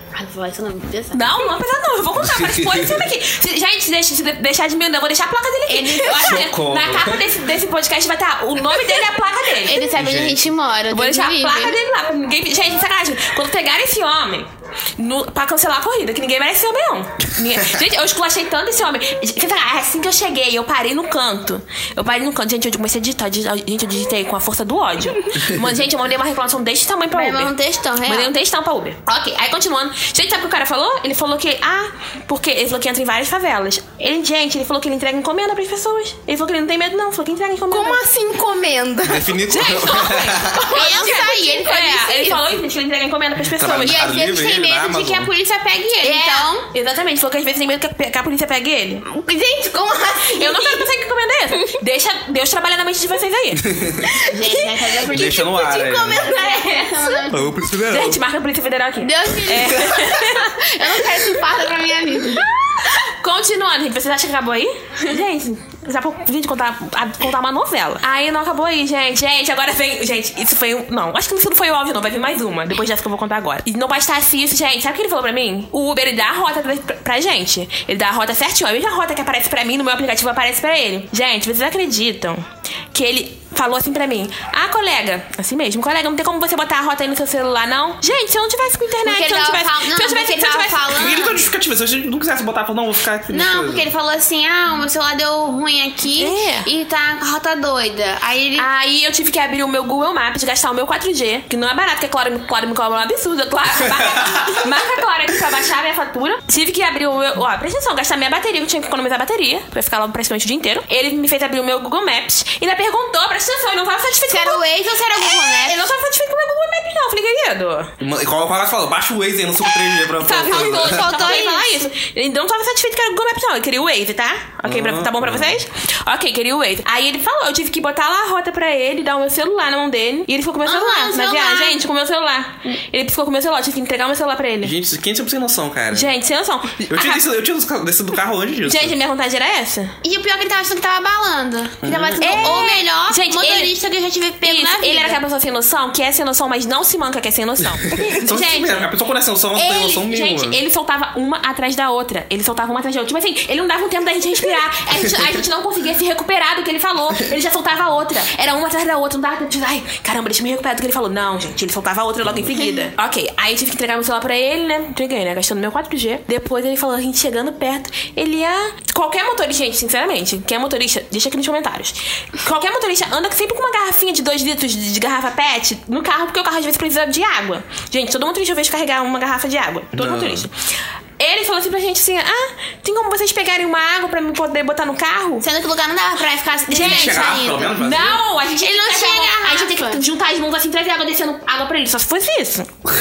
Ai, vó, isso não me interessa. Não, não é pesado, não. Eu vou contar, mas pode ser daqui. Se- Gente, se deixa, se de- deixar de mim, eu vou deixar a placa dele aqui. eu acho que Socorro. na capa desse, desse podcast vai estar o nome dele e a placa dele. Ele sabe onde a gente mora. Eu vou Deus deixar me a placa livre. dele lá pra ninguém. Gente, sacanagem. Quando pegarem esse homem no, pra cancelar a corrida, que ninguém merece esse homem, não. Ninguém- gente, eu esculachei tanto esse homem. Gente, sacanagem, assim que eu cheguei, eu parei no canto. Eu parei no canto. Gente, eu comecei a digitar. digitar- gente, eu digitei com a força do ódio. Mas, gente, eu mandei uma reclamação deste tamanho pra Vai Uber. mandar um textão, real. Mandei um textão pra Uber. Ok, aí continuando. Gente, sabe o que o cara falou? Ele falou que. Ah, porque ele falou que entra em várias favelas. Ele, gente, ele falou que ele entrega encomenda pras pessoas. Ele falou que ele não tem medo, não. Falou que entrega encomenda. Como assim encomenda? Definido. Pensa aí, ele falou É, isso. ele falou isso, gente, que ele entrega encomenda pras pessoas. E às Mercado vezes Tá Livre, tem ele, na medo de que Amazon. a polícia pegue ele. É, Então, Exatamente, falou que às vezes tem medo que a, pe- que a polícia pegue ele. Gente, como assim? Eu não quero pensar que encomenda é essa. Deixa Deus trabalhar na mente de vocês aí. gente, vai fazer por Deixa no ar. é. Eu preciso dela. gente, marca a Polícia Federal aqui. Deus me livre. Eu não quero esse fardo pra minha vida. Continuando, gente, vocês acham que acabou aí? Gente, já vou gente, contar, a- contar uma novela. Aí não acabou aí, gente. Gente, agora vem. Gente, isso foi um. Não, acho que isso não foi o áudio, não. Vai vir mais uma. Depois dessa que eu vou contar agora. E não bastasse isso, gente. Sabe o que ele falou pra mim? O Uber, ele dá a rota pra, pra gente. Ele dá a rota certinho. É A mesma rota que aparece pra mim no meu aplicativo aparece pra ele. Gente, vocês acreditam que ele. Falou assim pra mim, ah, colega, assim mesmo, colega, não tem como você botar a rota aí no seu celular, não? Gente, se eu não tivesse com internet, Porque se eu não ele tivesse. tava fal- se eu não, tivesse, porque ele se eu tava tivesse. falando- Ele deu justificativa. Se você não quisesse botar, falou, não, vou ficar aqui. Não, porque ele falou assim: ah, o meu celular deu ruim aqui É. Ah. e tá com a rota doida. Aí ele. Aí eu tive que abrir o meu Google Maps, gastar o meu 4G, que não é barato, porque a Clara, Clara me cobra um absurdo. Clara, marca, marca a Clara aqui pra baixar a minha fatura. Tive que abrir o meu. Ó, presta atenção, gastar minha bateria, que eu tinha que economizar bateria, pra ficar lá praticamente o dia inteiro. Ele me fez abrir o meu Google Maps e ainda perguntou, presta atenção, eu não tava satisfeito Se com era o o ex ou se era o Google né?" é, Maps? Eu não tava satisfeito cedo. Uma- e Qual qual ela falou? Baixa o Waze aí no seu 3G pra Sabe, pra- faltou, pra- faltou Faltou ele falar isso. Ele não tava satisfeito com o Google Maps, não. Ele queria o Waze, tá? Ok, Ah, pra- tá bom pra vocês? Ok, queria o Waze. Aí ele falou, eu tive que botar lá a rota pra ele, dar o meu celular na mão dele. E ele ficou com o meu Aham, celular. na celular. viagem, gente, com o meu celular. Ele ficou com o meu celular, eu tive que entregar o meu celular pra ele. Gente, isso- quem sempre sem noção, cara? Gente, sem noção. Eu A tinha, ra- descido, eu tinha descido do carro antes disso. Gente, a minha vontade era essa. E o pior é que ele tava achando que tava balando. Que tava sendo, ou melhor, Gente, motorista que eu já tive pego Isso, na vida. ele era aquela pessoa sem noção, que é sem noção, mas não se manca que é sem noção. Só que gente, Então, a pessoa conhece noção, ela não tem ele, noção nenhuma. gente, ele soltava uma atrás da outra. Ele soltava uma atrás da outra. Tipo assim, ele não dava um tempo da gente respirar. A gente, a gente não conseguia se recuperar do que ele falou. Ele já soltava outra. Era uma atrás da outra. Não dava tempo de. Ai, caramba, deixa eu me recuperar do que ele falou. Não, gente, ele soltava outra logo em seguida. ok, aí eu tive que entregar meu celular pra ele, né? Entreguei, né? Gastando meu 4G. Depois ele falou, a gente chegando perto. Ele ia. Qualquer motorista, gente, sinceramente, quem é motorista, deixa aqui nos comentários. Qualquer motorista anda sempre com uma garrafinha de 2 litros de de garrafa PET no carro, porque o carro às vezes precisa de água. Gente, todo motorista eu vejo carregar uma garrafa de água. Todo Não. motorista. Ele falou assim pra gente assim: ah, tem como vocês pegarem uma água pra me poder botar no carro? Sendo que o lugar não dava pra ficar Gente, gente, chegar, pelo ainda. menos. Vazio? Não, a gente Ele não tem que tinha pegar- garrafa. A gente tem que juntar as mãos assim, trazer água, descendo água pra ele. Só se fosse isso.